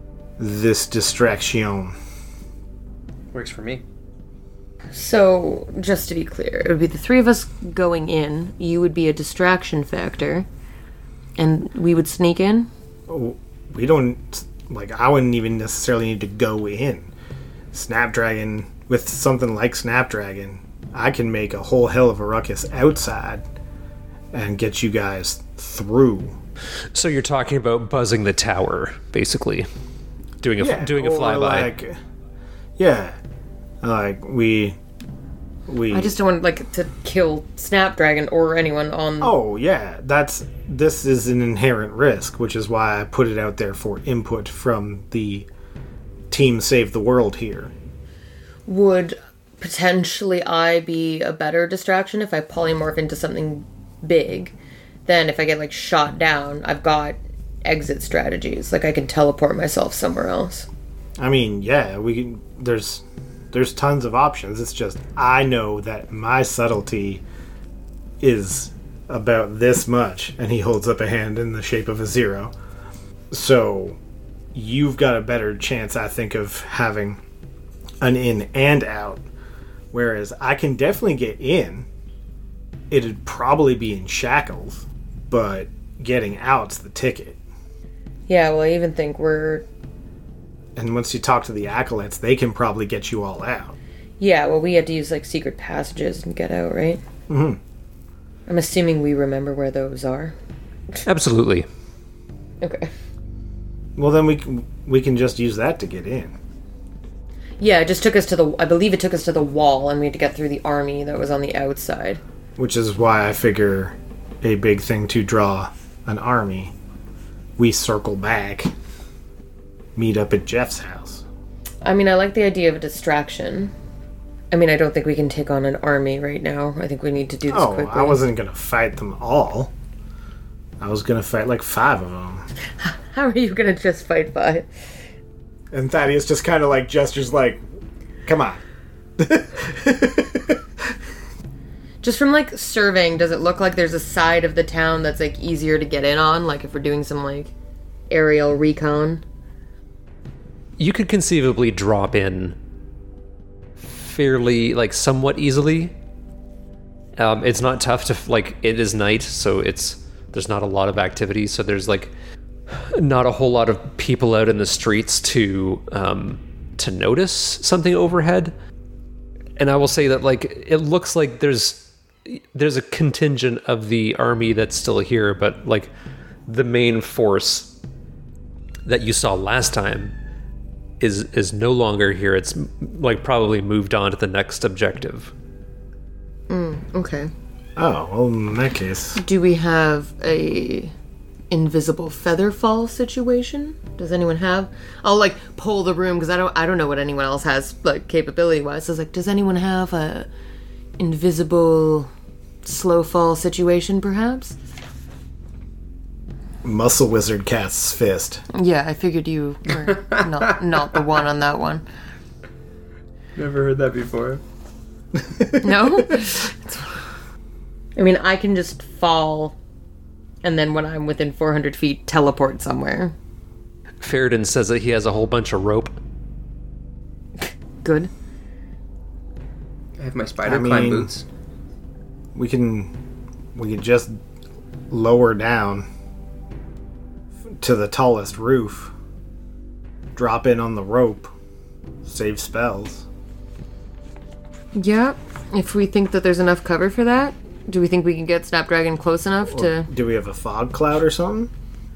this distraction. Works for me. So, just to be clear, it would be the three of us going in. You would be a distraction factor, and we would sneak in. We don't like. I wouldn't even necessarily need to go in. Snapdragon with something like Snapdragon, I can make a whole hell of a ruckus outside and get you guys through. So you're talking about buzzing the tower, basically, doing a Yeah, doing a flyby. Like, yeah, like we we. I just don't want like to kill Snapdragon or anyone on. Oh yeah, that's this is an inherent risk, which is why I put it out there for input from the team Save the World here. Would potentially I be a better distraction if I polymorph into something big? Then if I get like shot down, I've got exit strategies. Like I can teleport myself somewhere else. I mean, yeah, we can. There's there's tons of options. It's just I know that my subtlety is about this much, and he holds up a hand in the shape of a zero. So you've got a better chance, I think, of having an in and out. Whereas I can definitely get in. It'd probably be in shackles, but getting out's the ticket. Yeah, well, I even think we're. And once you talk to the acolytes, they can probably get you all out. Yeah, well, we had to use like secret passages and get out, right? Mm-hmm. I'm assuming we remember where those are. Absolutely. Okay. Well, then we can we can just use that to get in. Yeah, it just took us to the. I believe it took us to the wall, and we had to get through the army that was on the outside. Which is why I figure a big thing to draw an army. We circle back, meet up at Jeff's house. I mean, I like the idea of a distraction. I mean, I don't think we can take on an army right now. I think we need to do this Oh, quickly. I wasn't gonna fight them all. I was gonna fight like five of them. How are you gonna just fight by? And Thaddeus just kind of like gestures, like, "Come on." Just from like surveying, does it look like there's a side of the town that's like easier to get in on? Like if we're doing some like aerial recon? You could conceivably drop in fairly, like, somewhat easily. Um, it's not tough to like. It is night, so it's there's not a lot of activity. So there's like not a whole lot of people out in the streets to um, to notice something overhead. And I will say that like it looks like there's there's a contingent of the army that's still here, but like the main force that you saw last time is is no longer here. It's like probably moved on to the next objective. Okay. Oh, well, in that case, Do we have a invisible feather fall situation? Does anyone have? I'll like pull the room because I don't I don't know what anyone else has like capability wise. So it's like, does anyone have a invisible slow fall situation perhaps? Muscle Wizard casts fist. Yeah, I figured you were not not the one on that one. Never heard that before. No? I mean, I can just fall and then when I'm within 400 feet, teleport somewhere. Faradin says that he has a whole bunch of rope. Good. I have my spider I climb mean- boots. We can, we can just lower down to the tallest roof, drop in on the rope, save spells. Yeah, if we think that there's enough cover for that, do we think we can get Snapdragon close enough to. Do we have a fog cloud or something?